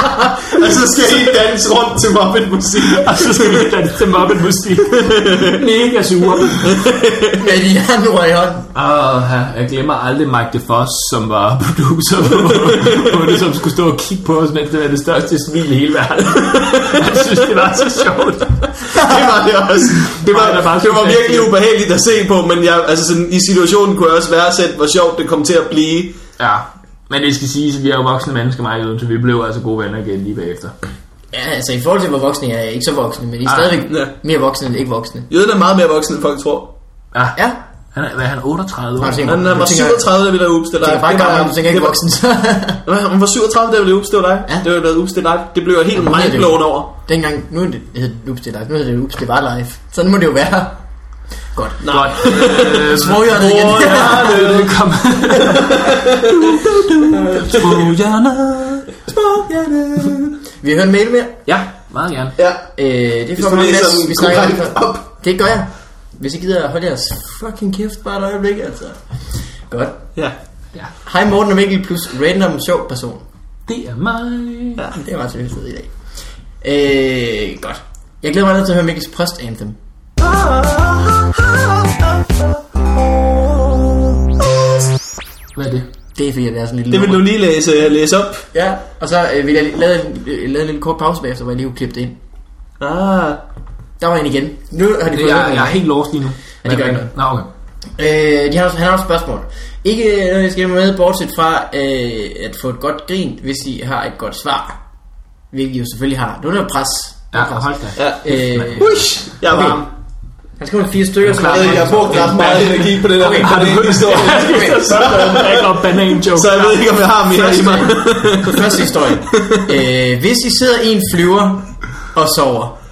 og så skal I danse rundt til mobbet musik. og så skal vi danse til mobbet musik. Mega sure. Med de jernrør i hånden. Og jeg glemmer aldrig Mike DeFoss, som var producer på, på det, som skulle stå og kigge på os, mens det var det største smil i hele verden. Jeg synes, det var så sjovt. det var det også. Det var, Ej, der er bare det var sådan virkelig en- ubehageligt at se på, men jeg, altså sådan, i situationen kunne jeg også værdsætte, hvor sjovt det kom til at blive. Ja, men det skal siges, at vi er jo voksne mennesker, mig og Uden, så vi blev altså gode venner igen lige bagefter. Ja, altså i forhold til hvor voksne jeg er, jeg er ikke så voksne, men I er Ah, stadigvæk ja. mere voksne end ikke voksne. Jøden er meget mere voksen, end folk tror. Ja, Ja, han er, hvad er han, 38 år? Har du set- Han øh, Du var tænker- 37, da vi lavede Oops, det er det er dig. bare Det var- gammel, du tænker det ikke var- voksen. Nej, Hun var 37, da vi lavede Oops, det var dig. Ja. Det var lavet Oops, det er dig. Det blev jeg helt Ja, det er det. mindblown over. Dengang, nu hed det Loops det Life, nu hedder det Loops det var live. Sådan må det jo være. Godt. Nej. Småhjørnet igen. Åh, ja, Øh, det kom. Vi hører en mail mere. Ja, meget gerne. Ja. Øh, det Hvis får du mig læser plads, den vi snakker om korrekt det. op. Det gør jeg. Hvis I gider, hold jeres fucking kæft bare et øjeblik, altså. Godt. Ja. Hej Morten og Mikkel plus random sjov person. Det er mig. Ja, Ah, det er meget tilfældet i dag. Øh, godt. Jeg glæder mig lidt til at høre Mikkels post anthem. Hvad er det? Det er fordi, det er sådan lidt Det vil du lige læse, læse op. Ja, og så øh, vil jeg lige- lave en, øh, lave en lille kort pause bagefter, hvor jeg lige kunne klippe det ind. Ah. Der var en igen. Nu har de det fået jeg, noget. jeg er helt lost lige nu. Ja, det gør ikke noget. Nå, okay. Øh, de har, han har også et spørgsmål. Ikke øh, noget, jeg skal have med, bortset fra øh, at få et godt grin, hvis I har et godt svar. Hvilket I jo selvfølgelig har. Nu er der pres. Ja, hold da. Ja. Øh, Uish, jeg er Okay. varm. han skriver fire stykker, så klar. Jeg ved ikke, Jeg har brugt ret meget energi på det der. Okay, på har den ene historie. Banan og banan joke. Så jeg ved ikke, om jeg har mere i mig. Første historie. Øh, hvis I sidder i en flyver og sover.